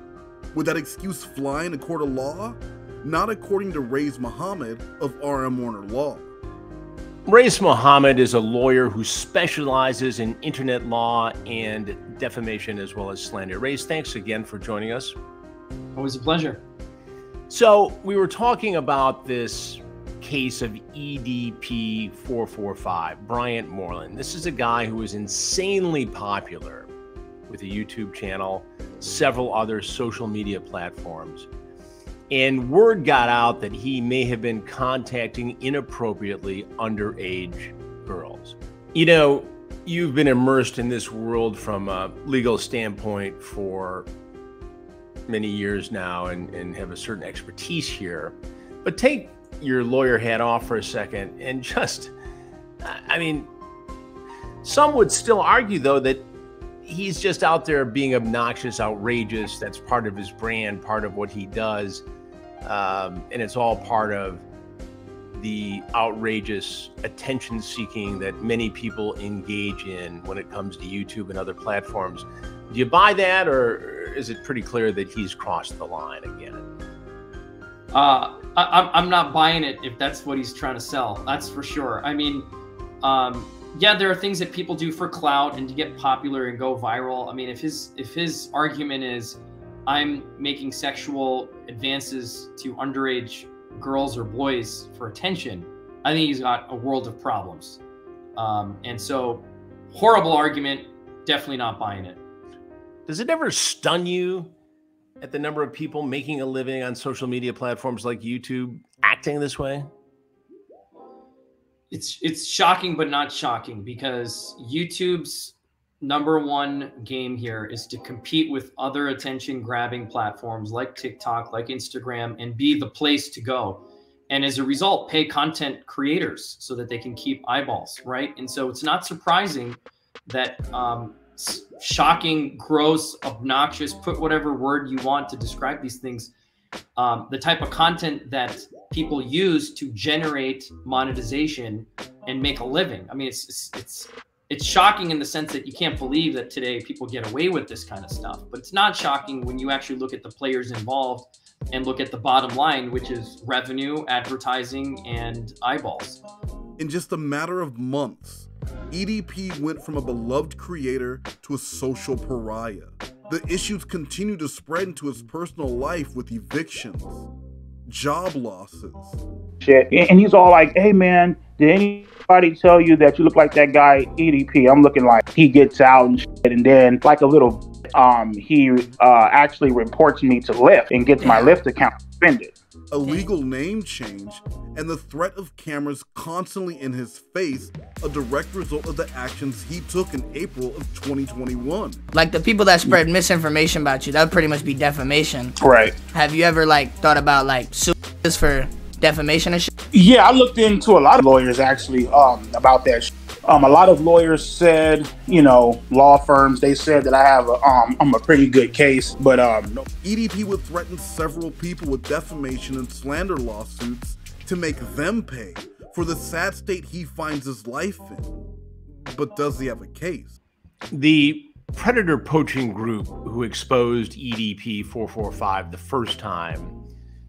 Would that excuse fly in a court of law? Not according to Raees Mahmood of RM Warner Law. Raees Mahmood is a lawyer who specializes in internet law and defamation as well as slander. Raees, thanks again for joining us. Always a pleasure. So, we were talking about this case of EDP 445, Bryant Moreland. This is a guy who is insanely popular with a YouTube channel, several other social media platforms. And word got out that he may have been contacting inappropriately underage girls. You know, you've been immersed in this world from a legal standpoint for many years now and, and have a certain expertise here. But take your lawyer hat off for a second and just, I mean, some would still argue, though, that he's just out there being obnoxious, outrageous. That's part of his brand, part of what he does. Um, and it's all part of the outrageous attention seeking that many people engage in when it comes to YouTube and other platforms. Do you buy that, or is it pretty clear that he's crossed the line again? Uh, I, I'm not buying it if that's what he's trying to sell. That's for sure. I mean, um, yeah, there are things that people do for clout and to get popular and go viral. I mean, if his if his argument is I'm making sexual advances to underage girls or boys for attention, I think he's got a world of problems. Um, and so, horrible argument. Definitely not buying it. Does it ever stun you at the number of people making a living on social media platforms like YouTube acting this way? It's it's shocking but not shocking because YouTube's number one game here is to compete with other attention grabbing platforms like TikTok, like Instagram, and be the place to go. And as a result, pay content creators so that they can keep eyeballs, right? And so it's not surprising that um, shocking, gross, obnoxious, put whatever word you want to describe these things, um, the type of content that people use to generate monetization and make a living. I mean, it's, it's, it's it's shocking in the sense that you can't believe that today people get away with this kind of stuff. But it's not shocking when you actually look at the players involved and look at the bottom line, which is revenue, advertising, and eyeballs. In just a matter of months, EDP went from a beloved creator to a social pariah. The issues continued to spread into his personal life with evictions, job losses. Shit. And he's all like, hey man, did anybody tell you that you look like that guy EDP? I'm looking like he gets out and shit, and then like a little, um, he uh, actually reports me to Lyft and gets my Lyft account suspended. A legal name change and the threat of cameras constantly in his face, a direct result of the actions he took in April of 2021. Like the people that spread misinformation about you, that would pretty much be defamation. Right. Have you ever like thought about like suing for defamation and shit? Yeah, I looked into a lot of lawyers actually um, about that. Um, a lot of lawyers said, you know, law firms, they said that I have a, um, I'm a pretty good case, but um, no. EDP would threaten several people with defamation and slander lawsuits to make them pay for the sad state he finds his life in. But does he have a case? The predator poaching group who exposed EDP 445 the first time